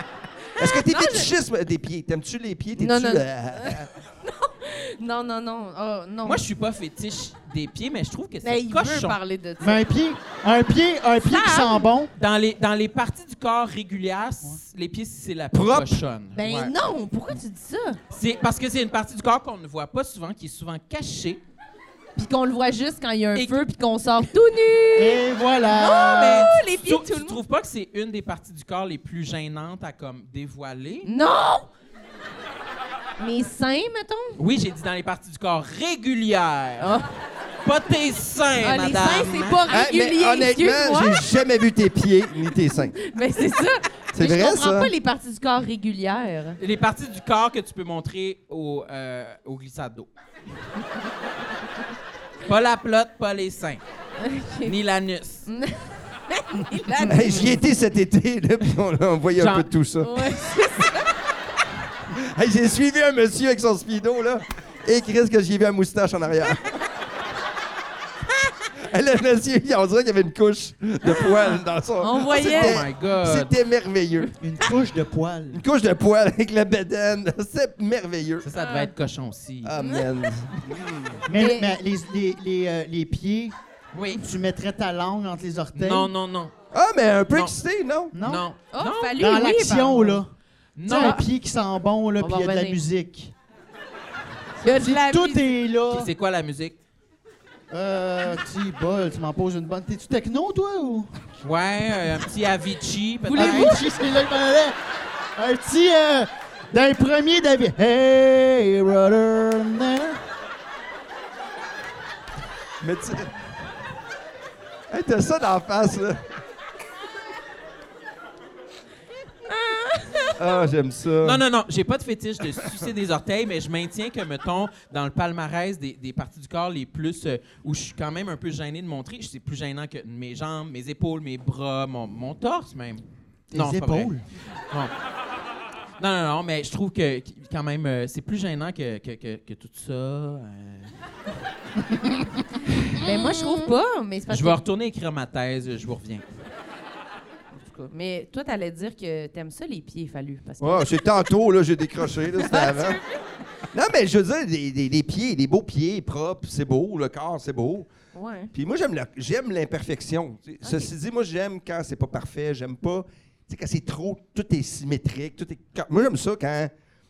Est-ce que t'es Non, fétichiste des pieds? T'aimes-tu les pieds? T'es-tu Non, non, euh, Non, non, non. Oh, non. Moi, je suis pas fétiche des pieds, mais je trouve que Mais c'est il veut cochon. parler de ça. Mais un pied, un pied, un pied qui Sam! sent bon. Dans les, dans les parties du corps régulières, c- les pieds, c'est la plus Propre. cochonne. Ben Ouais. non, pourquoi tu dis ça? C'est parce que c'est une partie du corps qu'on ne voit pas souvent, qui est souvent cachée. Puis qu'on le voit juste quand il y a un Et- feu, puis qu'on sort tout nu. Et Ah! voilà. Oh, les Tu pieds de trou- tout le tu monde. trouves pas que c'est une des parties du corps les plus gênantes à comme dévoiler? Non! Mes seins, mettons? Oui, j'ai dit dans les parties du corps régulières. Ah. Pas tes seins, Ah, les madame. seins, c'est pas Eh, Hein, régulier, honnêtement, excuse-moi. j'ai jamais vu tes pieds ni tes seins. Mais Ben, c'est ça. C'est Mais vrai, Je comprends ça. pas les parties du corps régulières. Les parties du corps que tu peux montrer au, euh, au glissade d'eau. pas la plotte, pas les seins. Ni l'anus. Oh Hey, J'y étais cet été, là, puis on, on voyait Genre- un peu de tout ça. Ouais. Hey, j'ai suivi un monsieur avec son speedo, là, et Chris que j'y vu à moustache en arrière. Hey, le monsieur, il- on dirait qu'il y avait une couche de poils dans son... On voyait. Oh C'était- my God. C'était merveilleux. Une couche de poils. Une couche de poils avec la bedaine, c'est merveilleux. Ah, Ça, ça devait être cochon aussi. Ah. Amen. Mais, mais les, les, les, euh, les pieds, Oui. tu mettrais ta langue entre les orteils. Non, non, non. Ah, mais un peu Non. excité, non? Non. Non. Oh, non. fallu, Dans oui, l'action, pardon. là. Tu sais, Non. un pied qui sent bon, là, On puis va il y a de la revenir. musique. Il y a de la Tout musique. est là. C'est quoi la musique? Euh, petit bol, tu m'en poses une bonne. T'es-tu techno, toi, ou? Ouais, euh, un petit Avicii, peut-être. Voulez-vous? Ah c'est là que t'en allais. Un petit, euh, d'un premier David. Hey, brother. na, na. Mais tu. Hey, t'as ça dans la face, là. Ah, j'aime ça. Non, non, non, j'ai pas de fétiche de sucer des orteils, mais je maintiens que, mettons, dans le palmarès des, des parties du corps les plus euh, où je suis quand même un peu gêné de montrer, c'est plus gênant que mes jambes, mes épaules, mes bras, mon, mon torse même. Tes non, c'est pas vrai. épaules? Non. Non, non, non, mais je trouve que qu- quand même, euh, c'est plus gênant que, que, que- que tout ça. euh. Mais moi, je trouve pas, mais c'est parce Je que. vais retourner écrire ma thèse, je vous reviens. en tout cas. Mais toi, t'allais dire que t'aimes ça, les pieds fallus. Parce que... Ouais, Ah, c'est tantôt, là, j'ai décroché, là, c'était avant. Non, mais je veux dire, des, des- des pieds, des beaux pieds propres, c'est beau, le corps, c'est beau. Ouais. Puis moi, j'aime la- j'aime l'imperfection. tu sais. Ceci dit, moi, j'aime quand c'est pas parfait, j'aime pas. Tu sais, quand c'est trop, tout est symétrique, tout est. quand- Moi, j'aime ça quand, tu